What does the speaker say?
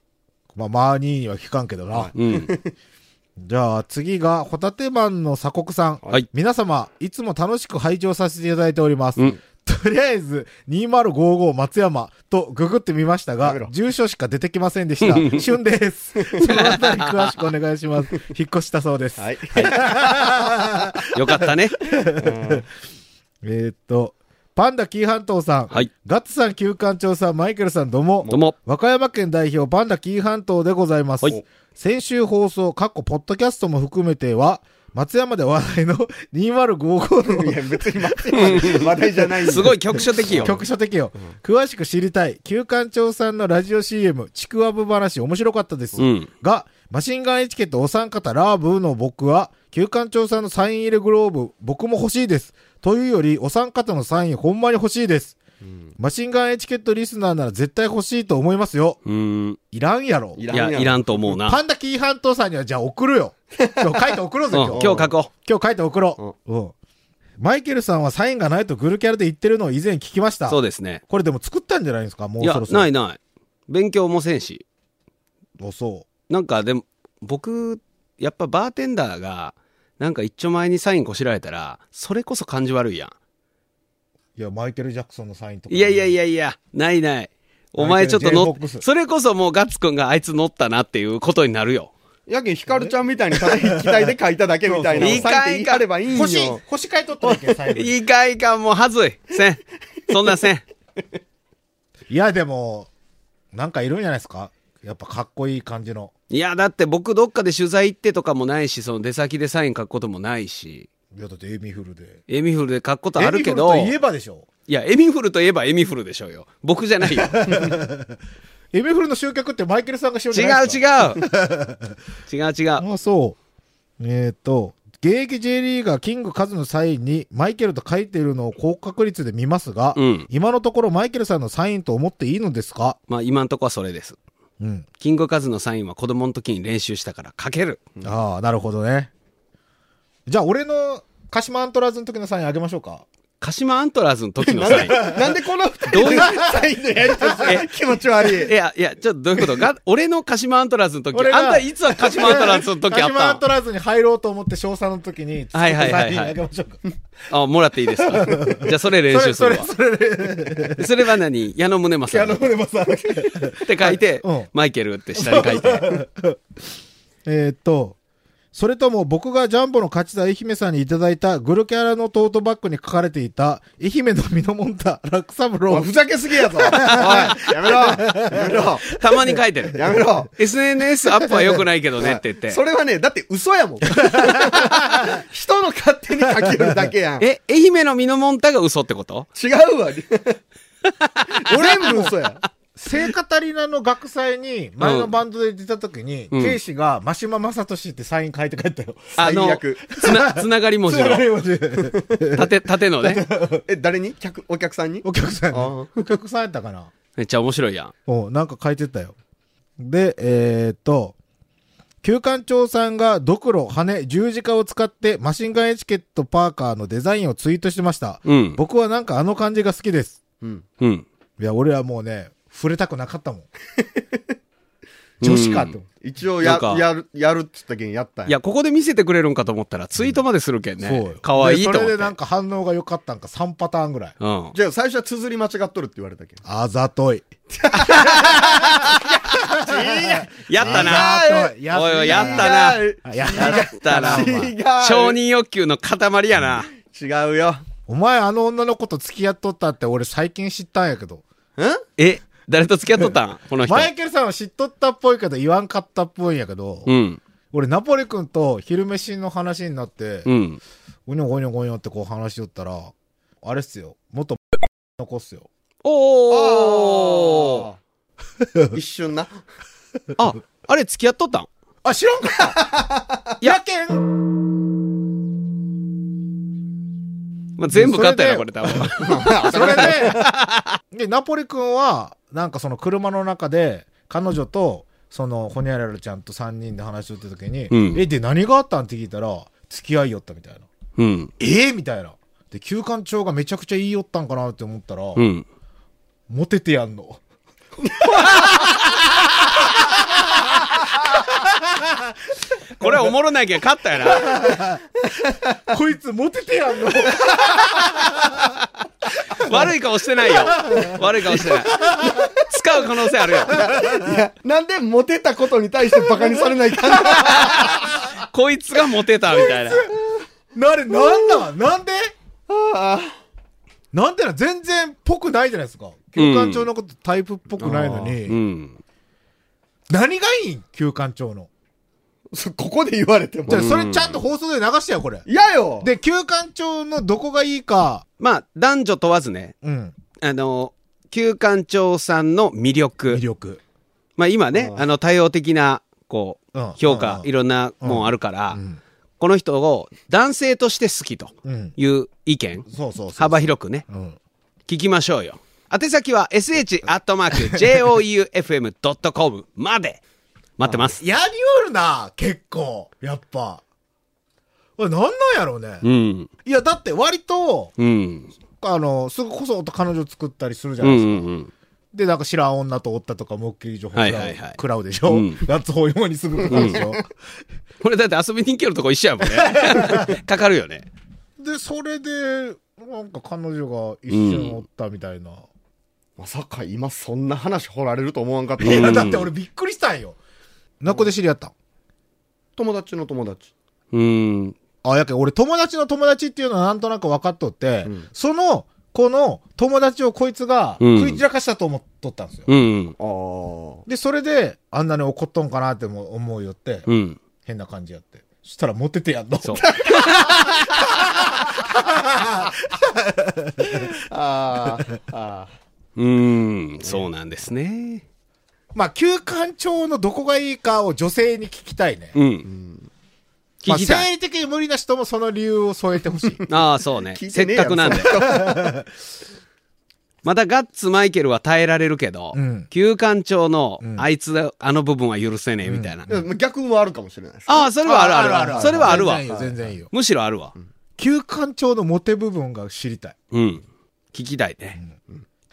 まあ、マーニーには聞かんけどな。うん。 じゃあ次が、ホタテマンの鎖国さん。はい皆様、いつも楽しく拝聴させていただいております。うんとりあえず、2055松山とググってみましたやがめろ、住所しか出てきませんで した。旬です。そのあたり詳しくお願いします。引っ越したそうです。はい。よかったね。えーっと、パンダキーハントさん。はいガッツさん、旧館長さん、マイケルさん、どうも。どうも。和歌山県代表、パンダ紀伊半島でございます。はい先週放送、かっこポッドキャストも含めては、松山で話題の 2055いや、 別に待って、話題じゃないんだすごい局所的よの。局所的よ。詳しく知りたい、旧館長さんのラジオ CM、ちくわぶ話、面白かったです。うんが、マシンガンエチケットお三方ラーブの僕は、旧館長さんのサイン入れグローブ、僕も欲しいです。というより、お三方のサインほんまに欲しいです。マシンガンエチケットリスナーなら絶対欲しいと思いますよ。うん。いらんやろ。いいらんやや、ろいらんと思うな。パンダキーハン トさんにはじゃあ送るよ。今日書いて送ろううぜ、ん今日。今日書こ今日書いて送ろう。うん。マイケルさんはサインがないとグルキャラで言ってるのを以前聞きました。そうですね。これでも作ったんじゃないですかもういいやそろ、そろ。ないない。勉強もせんし。おそなんかでも、僕、やっぱバーテンダーが、なんか一丁前にサインこしられたら、それこそ感じ悪いやう。いや、マイケル・ジャクソンのサインとん。か。いやいやいや。やいや、ないない。お前ちょっとジェイ乗フォックスっ、それこそもうガッツくんがあいつ乗ったなっていうことにな るよ。やけん、ヒカルちゃんみたいにただ期待で書いただけみたいな。そうそうサインって言い張ればいいんよ。星、星買い取った だけ、最後に。いいかいか、もうはずい。せん。そんなせん。いや、でも、なんかいるんじゃないですかやっぱかっこいい感じの。いや、だって僕どっかで取材行ってとかもないし、その出先でサイン書くこともないし、いや、だってエミフルで。エミフルで書くことあるけエミど、フルといえいばでしょ。や、エミフルといえばエミフルでしょうよ。僕じゃ ないよ。エミフルの集客ってマイケルさんがしよう違じうゃないですか違う。違 う違う。あ、そう。えっ、と、現役 J リーガーキングカズのサインにマイケルと書いてるのを高確率で見ますが、うん今のところマイケルさんのサインと思っていいのですかまあ今んとこはそれです。うん。キングカズのサインは子供の時に練習したから書ける。ああ、なるほどね。じゃあ、俺の鹿島アントラーズの時のサインあげましょうか。鹿島アントラーズの時の サイン。なんでこの二どういう、サインのやりとり気持ちい悪い。や、いや、ちょっとどういうことが、俺の鹿島アントラーズの時、俺があんたいつは鹿島アントラーズの時あ鹿島アンっトラーズに入ろうと思って、賞賛の時に、はいはいはいサはいインあげましょうか。 たんあ、もらっていいですかじゃあそれ練習すそれ、るわ。それ、そそれで、れは何矢野宗ピア正ノっ振ればさ、て書いて、うんマイケルって下に書いて。えーっと、それとも僕がジャンボの勝田愛媛さんにいただいたグルキャラのトートバッグに書かれていた愛媛のミノモンタ、ラクサブロおいー。ふざけすぎやぞ。おい、やめろ。やめろ。たまに書いてる。やめろ。 SNS アップは良くないけどねって言って。それはね、だって嘘やもん。 人の勝手に書きよるだけやん。え、愛媛のミノモンタが嘘ってこと違うわ。全部嘘や。聖カタリナの学祭に前のバンドで出た時に、うんケイシがマシママサトシってサイン書いて帰ったよ。あ最の、悪つな、つながり文 字その、れは ね縦、縦のね。え、誰に客、お客さんにお客さんあーに。お客さんやったかなめっちゃ面白いやん。おなんか書いてたよ。で、えー、っと、旧館長さんがドクロ、羽、十字架を使ってマシンガンエチケットパーカーのデザインをツイートしてました。うん。僕はなんかあの感じが好きです。うん。うん。いや、俺はもうね、触れたくなかった もん。女子かと。一応なやんか、やる、やるっつったけんやったんいや、ここで見せてくれるんかと思ったら、ツイートまでするけんそうねよ。。かわいいでとそ思っれて。でなんか反応が良かったんか、3パターンぐらい。うん。じゃあ最初は綴り間違っとるって言われたけん。あざとい。やったなあざとい。おいおい、やったなな。た。いや、やったな、お前違う。承認欲求の塊やな。違うよ。んお前あの女の子と付き合っとったって俺最近知ったんやけど。え、誰と付き合っとったんこの人。マイケルさんは知っとったっぽいけど言わんかったっぽいんやけど、うん。俺ナポリ君と昼飯の話になって、うん。ゴニョゴニョゴニョってこう話しよったら、あれっすよ、元 残っすよ。おー。 一瞬な。あ、あれ付き合っとったんあ、知らんかったやけんまあ、全部買ったよそな、これれ多分。 それで、で、 ナポリ君は、なんかその車の中で、彼女と、その、ホニャララちゃんと3人で話しよった時に、うんえ、で、何があったんって聞いたら、付き合いよったみたいな。うん。えーみたいな。で、休館長がめちゃくちゃ言いよったんかなって思ったら、うん。モテてやんの。 これおもろないけん勝ったよ な。こいつモテてやんの。 悪い顔してないよ。悪い顔してない。使う可能性あるよ。いや、なんでモテたことに対してバカにされないかんのこいつがモテたみたいな。なれ、なんだなんであなんてな、全然ぽくないじゃないですか。休館長のことタイプっぽくないのに、うん。何がいいん休館長の。ー そここで言われてもじゃ。あそれちゃんと放送で流してよ、これ。嫌よで、休館長のどこがいいか、まあ、男女問わずね、うん、あの、旧館長さんの魅力。魅力。まあ今ね、うんあの、多様的な、こううん、評価、うんいろんなもんあるから、うん。この人を男性として好きとうん。いう意見、そうそうそう。幅広くね、うん。聞きましょうよ。宛先は sh.joufm.com まで待ってます。やりおるな、結構。やっぱ。これなんなんやろうね。うん。いや、だって割と、うん。あの、すぐこそっと彼女作ったりするじゃうなんいうですか。んうん。で、なんか知らん女とおったとか、もっきり情報は食いらう,、はいはい食らうでしょ、うんガッツ法要にすぐ食らうでしょ、これだって遊びに来るとこ一緒やも んね。かかるよね。で、それで、なんか彼女が一瞬おったみたいな。まさか今そんな話掘られると思わんかった。うんいや、だって俺びっくりしたんよ。なっこで知り合ったん友達の友達。うん。あ、やけん俺友達の友達っていうのはなんとなく分かっとって、うんその、この友達をこいつがうん食い散らかしたと思っとったんですよ。うん。ああ。で、それで、あんなに怒っとんかなっても思うよって、うん。変な感じやって。そしたらモテてやんの。そう。あーあうん。そうなんですね。まあ、休館長のどこがいいかを女性に聞きたいね。う。ー。うんん。まあ、聞きたい。生理的に無理な人もその理由を添えてほしい。ああ、そうね。聞いせてねっえやかろくなんで。またガッツマイケルは耐えられるけど、うん旧館長のうんあいつだ、あの部分は許せねえみたいな。 でも逆もあるかもしれないです。ああ、それは あるあるある。それはあるわ。全然いいよ、全然いいよ。むしろあるわ。休館長のモテ部分が知りたい。うん。聞きたいね。